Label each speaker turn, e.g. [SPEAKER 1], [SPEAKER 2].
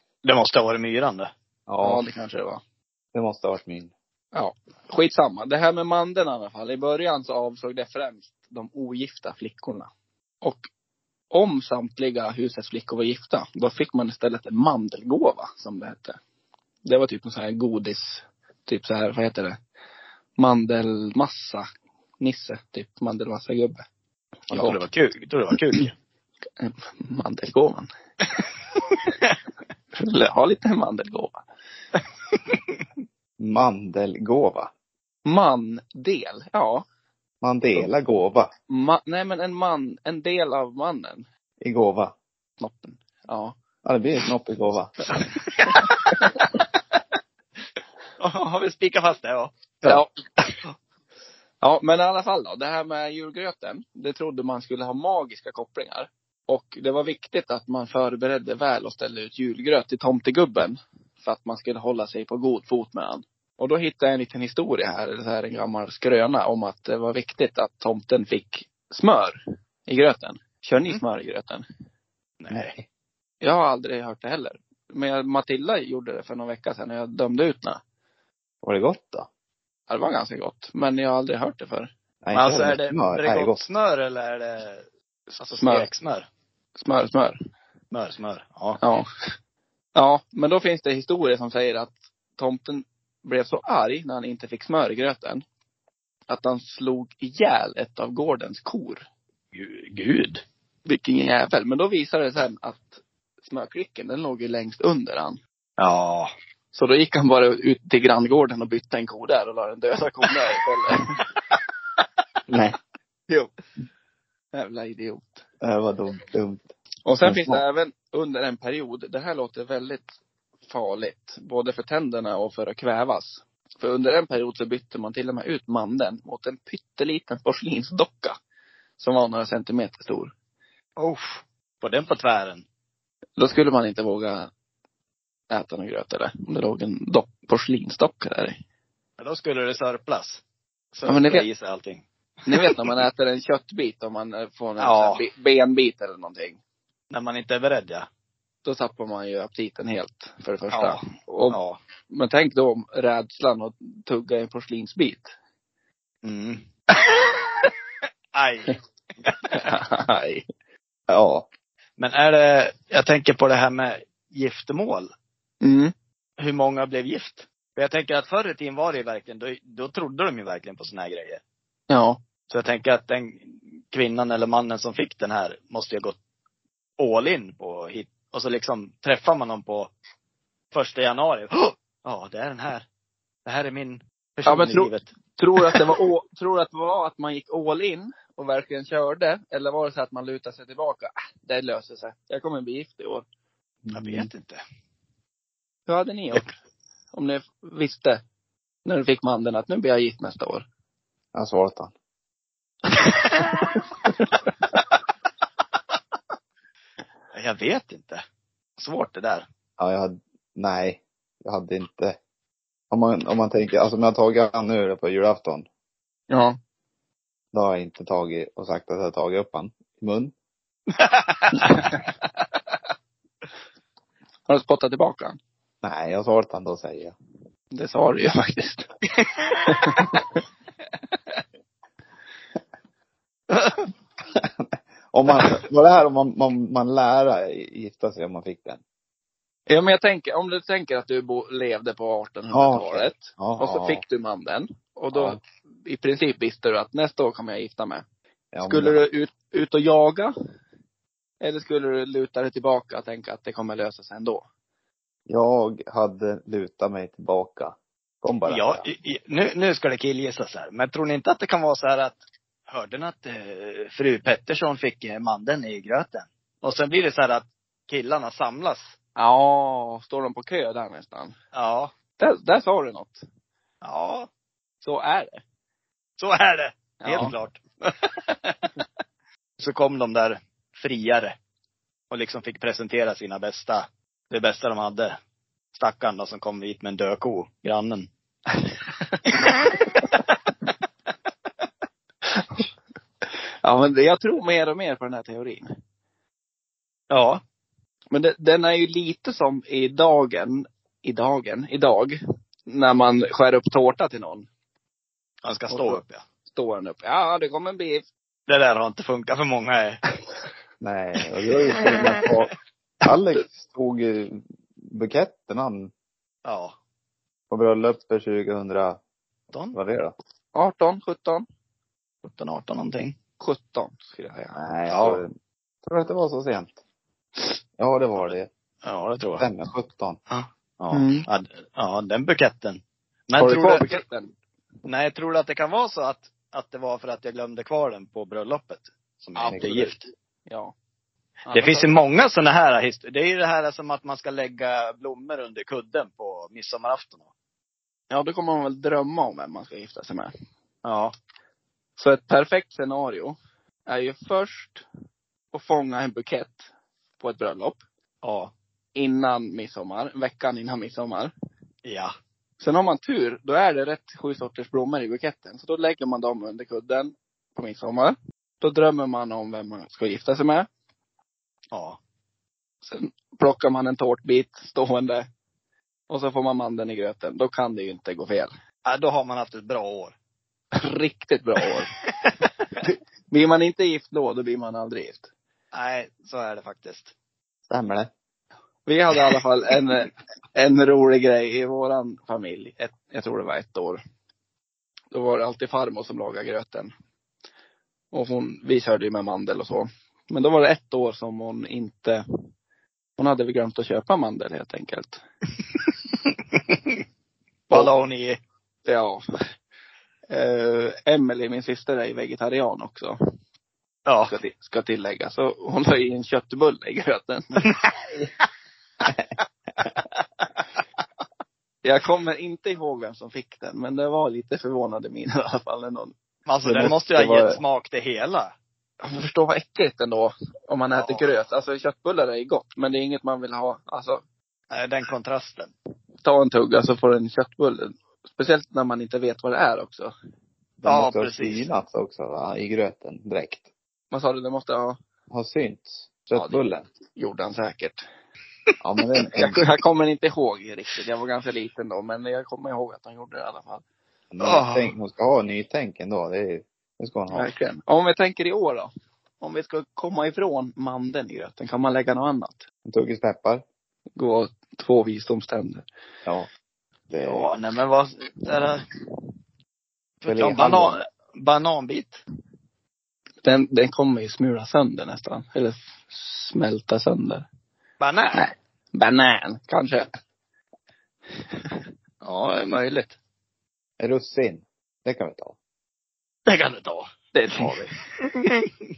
[SPEAKER 1] Det måste ha varit myran det.
[SPEAKER 2] Ja,
[SPEAKER 3] Ja,
[SPEAKER 2] det kanske det var.
[SPEAKER 3] det måste ha varit min.
[SPEAKER 2] Skitsamma. Det här med mandeln i alla fall. I början så avsåg det främst de ogifta flickorna. Och om samtliga husets flickor var gifta, då fick man istället en mandelgåva, som det hette. Det var typ en sån här godis, typ så här, vad heter det? Mandelmassa. Nisse, typ mandelmassagubbe.
[SPEAKER 1] Jag
[SPEAKER 2] Ja.
[SPEAKER 1] trodde det var kul. Jag trodde det var kul.
[SPEAKER 2] Eh, Mandelgåvan. Skulle ha lite mandelgåva.
[SPEAKER 3] Mandelgåva.
[SPEAKER 2] Mandel, ja.
[SPEAKER 3] Mandela gåva.
[SPEAKER 2] Ma- nej men en man, en del av mannen.
[SPEAKER 3] I gåva.
[SPEAKER 2] Snoppen. Ja.
[SPEAKER 3] Ja, det blir en snoppig gåva.
[SPEAKER 1] Har vi spikat fast det? Ja.
[SPEAKER 2] ja. Ja, men i alla fall då. Det här med julgröten, det trodde man skulle ha magiska kopplingar. Och det var viktigt att man förberedde väl och ställde ut julgröt till tomtegubben. För att man skulle hålla sig på god fot med han. Och då hittade jag en liten historia här, eller så här en gammal skröna om att det var viktigt att tomten fick smör i gröten. Kör ni
[SPEAKER 1] Mm.
[SPEAKER 2] smör i gröten?
[SPEAKER 1] Nej.
[SPEAKER 2] Jag har aldrig hört det heller. Men jag- Matilda gjorde det för någon vecka sedan när jag dömde ut henne.
[SPEAKER 3] Var det gott då?
[SPEAKER 2] Ja, Det var ganska gott. Men jag har aldrig hört det förr.
[SPEAKER 3] Nej,
[SPEAKER 1] Men alltså
[SPEAKER 3] inte
[SPEAKER 1] är det,
[SPEAKER 3] smör.
[SPEAKER 1] är
[SPEAKER 3] Nej,
[SPEAKER 1] det gott smör eller är det alltså
[SPEAKER 2] Smör.
[SPEAKER 1] steksmör?
[SPEAKER 2] Smör, smör.
[SPEAKER 1] Smör, smör. Ja.
[SPEAKER 2] Ja. Ja, men då finns det historier som säger att tomten blev så arg när han inte fick smör i gröten. Att han slog ihjäl ett av gårdens kor.
[SPEAKER 1] Gu- Gud.
[SPEAKER 2] Vilken jävel. Men då visade det sen att smörklicken, den låg ju längst under han.
[SPEAKER 1] Ja.
[SPEAKER 2] Så då gick han bara ut till granngården och bytte en ko där och la den döda kon där istället.
[SPEAKER 3] Nej,
[SPEAKER 2] Jävla idiot.
[SPEAKER 3] det var dumt. dumt.
[SPEAKER 2] Och sen
[SPEAKER 3] Men
[SPEAKER 2] finns
[SPEAKER 3] smart.
[SPEAKER 2] det även under en period, det här låter väldigt farligt, både för tänderna och för att kvävas. För under en period så bytte man till och med ut mandeln mot en pytteliten porslinsdocka. Som var några centimeter stor.
[SPEAKER 1] Oh. På den på tvären.
[SPEAKER 2] Då skulle man inte våga äta någon gröt eller? Om det låg en dock- porslinsdocka där i.
[SPEAKER 1] Ja, Då skulle det sörplas.
[SPEAKER 2] Ja, men
[SPEAKER 1] Sörpla
[SPEAKER 2] ni vet-
[SPEAKER 1] i sig allting.
[SPEAKER 2] Ni vet när man äter en köttbit, om man eh, får en
[SPEAKER 1] Ja.
[SPEAKER 2] sån här be- benbit eller någonting.
[SPEAKER 1] När man inte är beredd ja.
[SPEAKER 2] Då tappar man ju aptiten helt, för det första.
[SPEAKER 1] Ja.
[SPEAKER 2] Och,
[SPEAKER 1] ja.
[SPEAKER 2] Men tänk då om rädslan att tugga i en porslinsbit.
[SPEAKER 1] Mm. Aj.
[SPEAKER 2] Nej.
[SPEAKER 3] Ja.
[SPEAKER 1] Men är det, jag tänker på det här med giftermål.
[SPEAKER 2] Mm.
[SPEAKER 1] Hur många blev gift? För jag tänker att förr i tiden var det ju verkligen, då, då trodde de ju verkligen på såna här grejer.
[SPEAKER 2] Ja.
[SPEAKER 1] Så jag tänker att den kvinnan eller mannen som fick den här måste ju ha gått all in på hit. Och så liksom träffar man dem på första januari. Åh! Ja, det är den här. Det här är min person
[SPEAKER 2] Ja, men
[SPEAKER 1] i
[SPEAKER 2] tro-
[SPEAKER 1] livet.
[SPEAKER 2] Tror du att det var, å, tror du att, det var att man gick all in och verkligen körde? Eller var det så att man lutade sig tillbaka? Äh, det löser sig. Jag kommer bli gift i år.
[SPEAKER 1] Jag vet inte.
[SPEAKER 2] Hur hade ni gjort? Om ni visste när du fick mandeln att nu blir jag gift nästa år.
[SPEAKER 3] Jag har svarat han.
[SPEAKER 1] Jag vet inte. Svårt det där.
[SPEAKER 3] Ja, jag hade, nej. Jag hade inte. Om man, om man tänker, alltså om jag har tagit han nu då på julafton.
[SPEAKER 2] Ja.
[SPEAKER 3] Då har jag inte tagit och sagt att jag har tagit upp han i mun.
[SPEAKER 2] Har du spottat tillbaka?
[SPEAKER 3] Nej, jag har svarat han då säger jag.
[SPEAKER 2] Det sa du ju faktiskt.
[SPEAKER 3] Om man, var det här om man, man, man lära gifta sig om man fick den?
[SPEAKER 2] Ja men jag tänker, om du tänker att du bo, levde på 1800-talet.
[SPEAKER 3] Ja.
[SPEAKER 2] Och så fick du mandeln. Och då
[SPEAKER 3] Ja.
[SPEAKER 2] i princip visste du att nästa år kommer jag gifta mig.
[SPEAKER 3] ja, men
[SPEAKER 2] skulle
[SPEAKER 3] det-
[SPEAKER 2] du ut, ut och jaga? Eller skulle du luta dig tillbaka och tänka att det kommer lösa sig ändå?
[SPEAKER 3] Jag hade lutat mig tillbaka. Kom bara.
[SPEAKER 1] Ja, i- i- nu, nu ska det killgissas här. Men tror ni inte att det kan vara så här att, hörde ni att eh, fru Pettersson fick eh, mandeln i gröten? Och sen blir det så här att killarna samlas.
[SPEAKER 2] Ja, står de på kö där nästan?
[SPEAKER 1] Ja.
[SPEAKER 2] Där, där sa du något.
[SPEAKER 1] Ja,
[SPEAKER 2] Så är det.
[SPEAKER 1] så är det. Helt
[SPEAKER 2] Ja.
[SPEAKER 1] klart. så kom de där friare. Och liksom fick presentera sina bästa, det bästa de hade. Stackarn då som kom hit med en dödko, grannen.
[SPEAKER 2] Ja, men det, jag tror mer och mer på den här teorin.
[SPEAKER 1] Ja.
[SPEAKER 2] Men det, den är ju lite som i dagen, i dagen, idag. När man skär upp tårta till någon.
[SPEAKER 1] Han ska
[SPEAKER 2] Och
[SPEAKER 1] stå
[SPEAKER 2] så-
[SPEAKER 1] upp ja.
[SPEAKER 2] Står den upp. Ja, det kommer bli
[SPEAKER 1] Det där har inte funkat för många. eh.
[SPEAKER 3] Nej, och jag är ju tvungen att ta- Alex tog ju buketten han
[SPEAKER 1] Ja.
[SPEAKER 3] på bröllopet 2000, vad
[SPEAKER 1] 17,
[SPEAKER 3] var det då?
[SPEAKER 2] 18, 17,
[SPEAKER 1] 17, 18 någonting.
[SPEAKER 2] 17 skulle jag säga.
[SPEAKER 3] Nej,
[SPEAKER 1] Ja.
[SPEAKER 3] jag tror, tror att det var så sent. Ja, det var det.
[SPEAKER 1] Ja, det tror jag.
[SPEAKER 3] Stämmer, 17.
[SPEAKER 1] Ja,
[SPEAKER 2] Mm.
[SPEAKER 1] ja, d- ja den buketten. Men
[SPEAKER 2] Har du
[SPEAKER 1] tror
[SPEAKER 2] kvar
[SPEAKER 1] du,
[SPEAKER 2] buketten?
[SPEAKER 1] nej, tror du att det kan vara så att, att det var för att jag glömde kvar den på bröllopet? Som jag inte är
[SPEAKER 2] Absolut.
[SPEAKER 1] gift.
[SPEAKER 2] Ja.
[SPEAKER 1] Det finns ju många sådana här historier. Det är ju det här som att man ska lägga blommor under kudden på midsommarafton.
[SPEAKER 2] Ja, då kommer man väl drömma om vem man ska gifta sig med.
[SPEAKER 1] Ja.
[SPEAKER 2] Så ett perfekt scenario är ju först att fånga en bukett på ett bröllop
[SPEAKER 1] Ja.
[SPEAKER 2] innan midsommar, veckan innan midsommar.
[SPEAKER 1] Ja.
[SPEAKER 2] Sen om man tur, då är det rätt sju sorters blommor i buketten. Så då lägger man dem under kudden på midsommar. Då drömmer man om vem man ska gifta sig med.
[SPEAKER 1] Ja.
[SPEAKER 2] Sen plockar man en tårtbit stående. Och så får man mandeln i gröten. Då kan det ju inte gå fel.
[SPEAKER 1] ja då har man haft ett bra år.
[SPEAKER 2] Riktigt bra år. blir man inte gift då, då blir man aldrig gift.
[SPEAKER 1] Nej, så är det faktiskt.
[SPEAKER 3] Stämmer det?
[SPEAKER 2] Vi hade i alla fall en, eh, en rolig grej i våran familj. Ett, jag tror det var ett år. Då var det alltid farmor som lagade gröten. Och hon, vi körde ju med mandel och så. Men då var det ett år som hon inte, hon hade väl glömt att köpa mandel helt enkelt.
[SPEAKER 1] Vad la hon i?
[SPEAKER 2] Ja. Uh, Emelie, min syster, är ju vegetarian också.
[SPEAKER 1] Ja.
[SPEAKER 2] Ska, till, ska tillägga. Så hon la i en köttbulle i gröten. Jag kommer inte ihåg vem som fick den, men det var lite förvånade min i alla fall. när Någon.
[SPEAKER 1] Alltså
[SPEAKER 3] Det
[SPEAKER 1] den måste
[SPEAKER 3] måste
[SPEAKER 1] ju ha
[SPEAKER 3] vara-
[SPEAKER 1] gett smak det hela.
[SPEAKER 2] Jag förstår vad äckligt ändå, om man
[SPEAKER 1] Ja.
[SPEAKER 2] äter gröt. Alltså köttbullar är ju gott, men det är inget man vill ha. Alltså,
[SPEAKER 1] Nej, Den kontrasten.
[SPEAKER 2] ta en tugga så får du en köttbulle. Speciellt när man inte vet vad det är också.
[SPEAKER 3] Den
[SPEAKER 1] Ja,
[SPEAKER 3] måste
[SPEAKER 1] precis.
[SPEAKER 3] ha synats också va? i gröten direkt.
[SPEAKER 2] Man sa det, det måste ha,
[SPEAKER 3] Har synts.
[SPEAKER 2] Ja, det-
[SPEAKER 3] Köttbullen.
[SPEAKER 2] gjorde han säkert.
[SPEAKER 3] Ja, men den, den,
[SPEAKER 2] Jag, jag kommer inte ihåg riktigt, jag var ganska liten då, men jag kommer ihåg att han gjorde det i alla fall.
[SPEAKER 1] Ah.
[SPEAKER 3] nytänk, hon ska ha nytänk ändå. Det, är, det ska hon ha.
[SPEAKER 2] Verkligen. Om vi tänker i år då. Om vi ska komma ifrån mandeln i gröten, kan man lägga något annat?
[SPEAKER 3] En tugga peppar.
[SPEAKER 2] Gå två visdomständer.
[SPEAKER 3] Ja. Det,
[SPEAKER 1] Ja, nej men vad, är det?
[SPEAKER 3] Filé.
[SPEAKER 1] Ja, banan, bananbit.
[SPEAKER 2] Den, den kommer ju smula sönder nästan. Eller f- smälta sönder.
[SPEAKER 1] Banan.
[SPEAKER 2] Banan, kanske. ja, det är möjligt.
[SPEAKER 3] Russin. Det kan vi ta.
[SPEAKER 1] Det kan du ta.
[SPEAKER 2] Det tar vi.